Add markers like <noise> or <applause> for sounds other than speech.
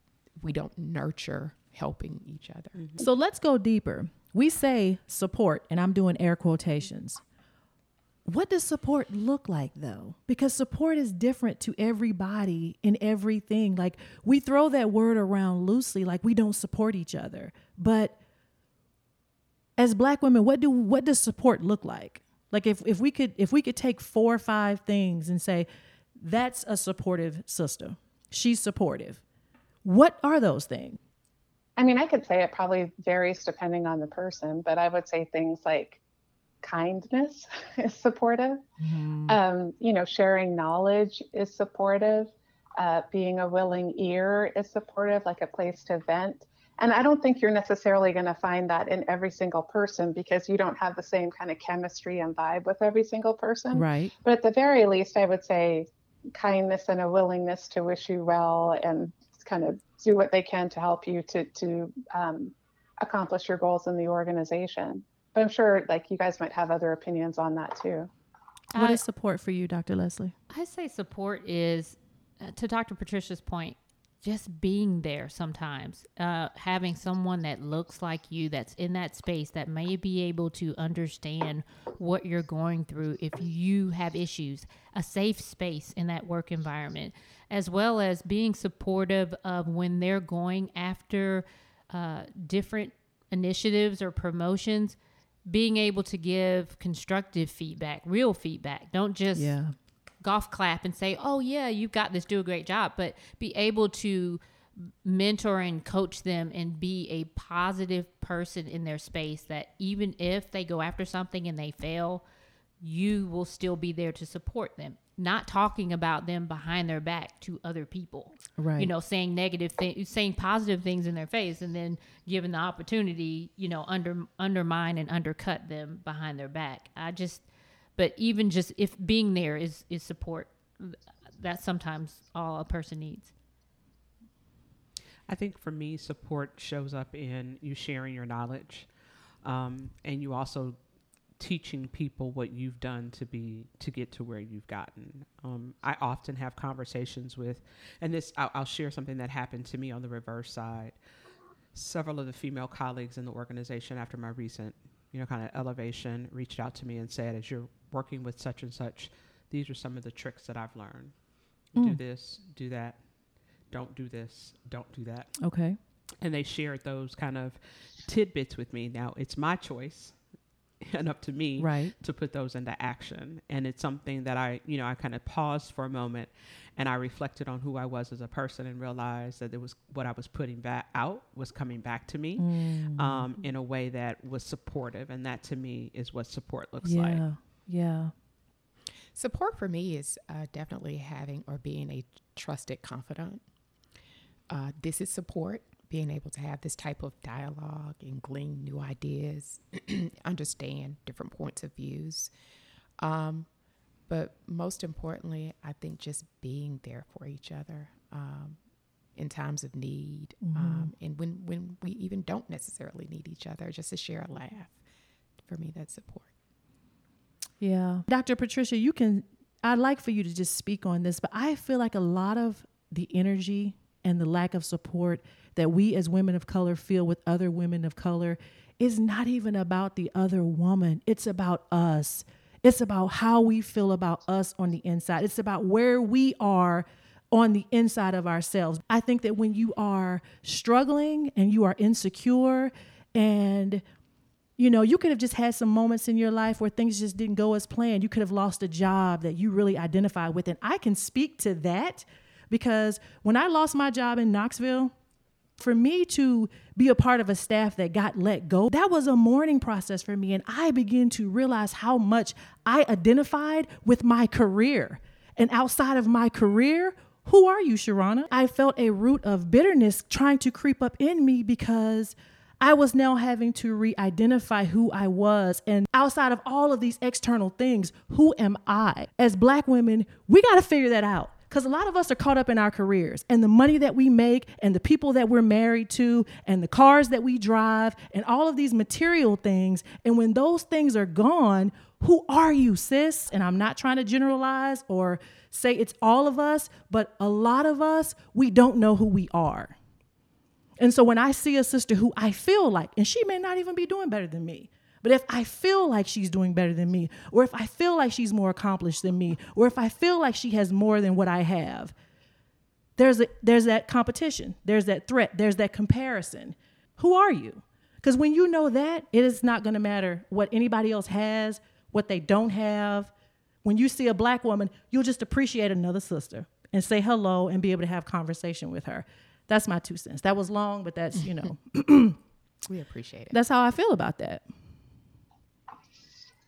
we don't nurture helping each other. Mm-hmm. So let's go deeper. We say support, and I'm doing air quotations. What does support look like though? Because support is different to everybody in everything. Like we throw that word around loosely, like we don't support each other. But as black women, what do what does support look like? Like if, if we could if we could take four or five things and say, that's a supportive sister. She's supportive. What are those things? I mean, I could say it probably varies depending on the person, but I would say things like kindness <laughs> is supportive. Um, you know, sharing knowledge is supportive. Uh, being a willing ear is supportive, like a place to vent. And I don't think you're necessarily going to find that in every single person because you don't have the same kind of chemistry and vibe with every single person. Right. But at the very least, I would say kindness and a willingness to wish you well and kind of do what they can to help you to to um, accomplish your goals in the organization. But I'm sure like you guys might have other opinions on that too. What I- is support for you, Dr. Leslie? I say support is, uh, to Dr. Patricia's point, just being there sometimes, uh, having someone that looks like you, that's in that space, that may be able to understand what you're going through if you have issues, a safe space in that work environment, as well as being supportive of when they're going after uh, different initiatives or promotions. Being able to give constructive feedback, real feedback. Don't just Yeah. Golf clap and say, "Oh yeah, you've got this. Do a great job." But be able to mentor and coach them and be a positive person in their space that even if they go after something and they fail, you will still be there to support them. Not talking about them behind their back to other people. Right. You know, saying negative things, saying positive things in their face, and then given the opportunity, you know, under undermine and undercut them behind their back. I just, but even just if being there is is support, that's sometimes all a person needs. I think for me, support shows up in you sharing your knowledge, um, and you also teaching people what you've done to be to get to where you've gotten. Um, I often have conversations with, and this I'll, I'll share something that happened to me on the reverse side. Several of the female colleagues in the organization, after my recent, you know, kind of elevation, reached out to me and said, "As you're working with such and such, these are some of the tricks that I've learned. Do this, do that." Don't do this, don't do that Okay. and they shared those kind of tidbits with me. Now it's my choice <laughs> and up to me Right. to put those into action. And it's something that I, you know, I kind of paused for a moment and I reflected on who I was as a person and realized that it was what I was putting back out was coming back to me Mm. um, in a way that was supportive. And that to me is what support looks yeah. like. Yeah. Support for me is uh, definitely having or being a trusted confidant. Uh, this is support, being able to have this type of dialogue and glean new ideas, <clears throat> understand different points of views. Um, but most importantly, I think just being there for each other um, in times of need, um, and when when we even don't necessarily need each other, just to share a laugh. For me, that's support. Yeah. Dr. Patricia, you can, I'd like for you to just speak on this, but I feel like a lot of the energy and the lack of support that we as women of color feel with other women of color is not even about the other woman. It's about us. It's about how we feel about us on the inside. It's about where we are on the inside of ourselves. I think that when you are struggling and you are insecure and you know, you could have just had some moments in your life where things just didn't go as planned. You could have lost a job that you really identify with. And I can speak to that because when I lost my job in Knoxville, for me to be a part of a staff that got let go, that was a mourning process for me. And I began to realize how much I identified with my career. And outside of my career, who are you, Sharrona? I felt a root of bitterness trying to creep up in me because I was now having to re identify who I was. And outside of all of these external things, who am I? As Black women, we got to figure that out. Because a lot of us are caught up in our careers and the money that we make and the people that we're married to and the cars that we drive and all of these material things. And when those things are gone, who are you, sis? And I'm not trying to generalize or say it's all of us, but a lot of us, we don't know who we are. And so when I see a sister who I feel like, and she may not even be doing better than me, but if I feel like she's doing better than me, or if I feel like she's more accomplished than me, or if I feel like she has more than what I have, there's a, there's that competition, there's that threat, there's that comparison. Who are you? Because when you know that, it is not going to matter what anybody else has, what they don't have. When you see a black woman, you'll just appreciate another sister and say hello and be able to have conversation with her. That's my two cents. That was long, but that's, you know, <laughs> <clears throat> We appreciate it. that's how I feel about that.